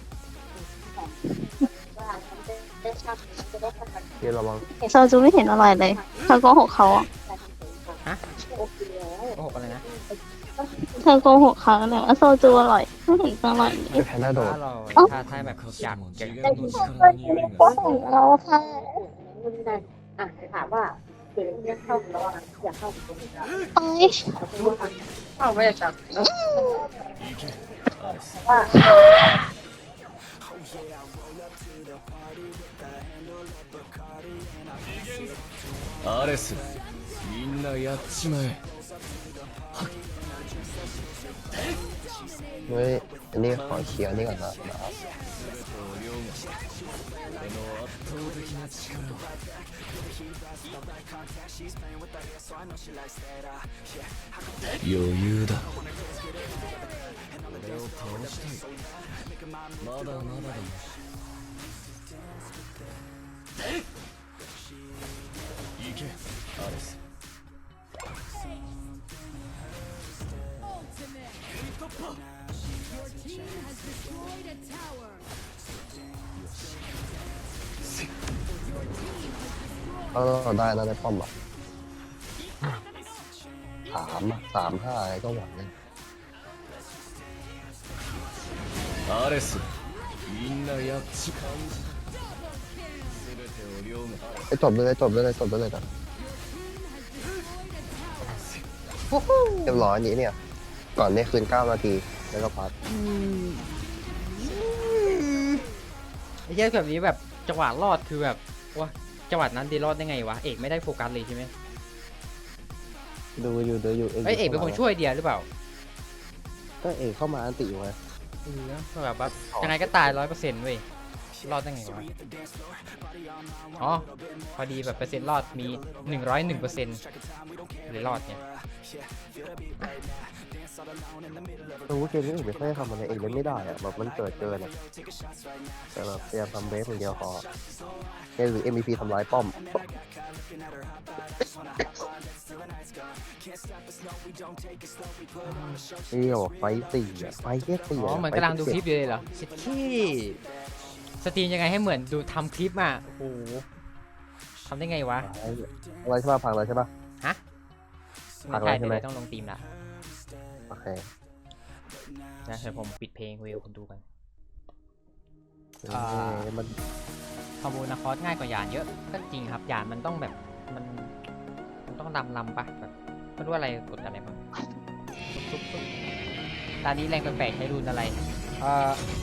เดี๋ยวระวังโซจูไม่เห็นอะไรเลยเขาโกหกเขาอะโกหกอะไรนะ อโกหกเขาเนี่ยว่าโซจูอร่อยไม่เห็นจะอร่อยเลย แพนด้าโดดถ้าเราถ้าแบบทุกอยากเย่างแต่นเขาเคยกินในโป๊ะขงเราค่ะคุนันอะถามว่าเด็กเรียเข้าระหว่าอยากเข้าคุณนันเอยข้าไม่จับว่าアレスみんなやっちま เฮ้ยอันนี้ขอเคลียร์นี่ก่อนนะนะครับ余裕だ俺を倒したいまだまだだ行けアレス突破 เอาได้แล้วได้ป้อมอะสามสามห้าอะไรก็หวังเนี่ยアレスみんなやっち感じ全てを凌駕ไอ้จบเลยไอ้จบเลยไอ้จบเลยกันเรียบร้อยนี้เนี่ย ก่อนได้คืนเก้านาที แล้วก็พัดไอ้เหี้ยแบบนี้แบบจังหวะรอดคือแบบว่าจังหวะนั้นดีรอดได้ไงวะเอกไม่ได้โฟกัสเลยใช่ไหมดูอยู่ดูอยู่เอ้ยเอกเป็นคนช่วยเดียหรือเปล่าก็เอกเข้ามาอันติอยู่ไงก็แบบว่ายังไงก็ตายร้อยเปอร์เซ็นต์เว้ย รอดได้ไงวะอ๋อ พอดีแบบเปอร์เซ็นต์รอดมีหนึ่งร้อยหนึ่งเปอร์เซ็นต์เลยรอดเนี่ยรู้เกมนี้ผมไม่ค่อยได้ทำอะไรเองเล่นไม่ได้อะแบบมันเกิดเกินอะแต่แบบพยายามทำเบสอย่างเดียวพอเอหรือ MVP ทำร้ายป้อมนี่โอ้ไฟสี่อะไฟแค่สี่อ๋อเหมือนกำลังดูคลิปอยู่เลยเหรอชิดขี้ สตรีมยังไงให้เหมือนดูทำคลิปอะ โอ้โหทำได้ไงวะอะไรใช่ป่ะพังแล้วใช่ป่ะ ฮะพัไม่งแล้วใช่ใช่เดี๋ยวไหมต้องลงทีมละโอเคนะเดี๋ยวผมปิดเพลงคุยกับคนดูกันเอ้ยมันคอมโบนาคอสง่ายกว่าหยานเยอะ ก็จริงครับหยานมันต้องแบบมันมันต้องดำลำปะแบบไม่รู้อะไรกดอะไรบ้างซุบซุบซุบตอนนี้แรงแปลกๆใช้รูนอะไร เอ่อ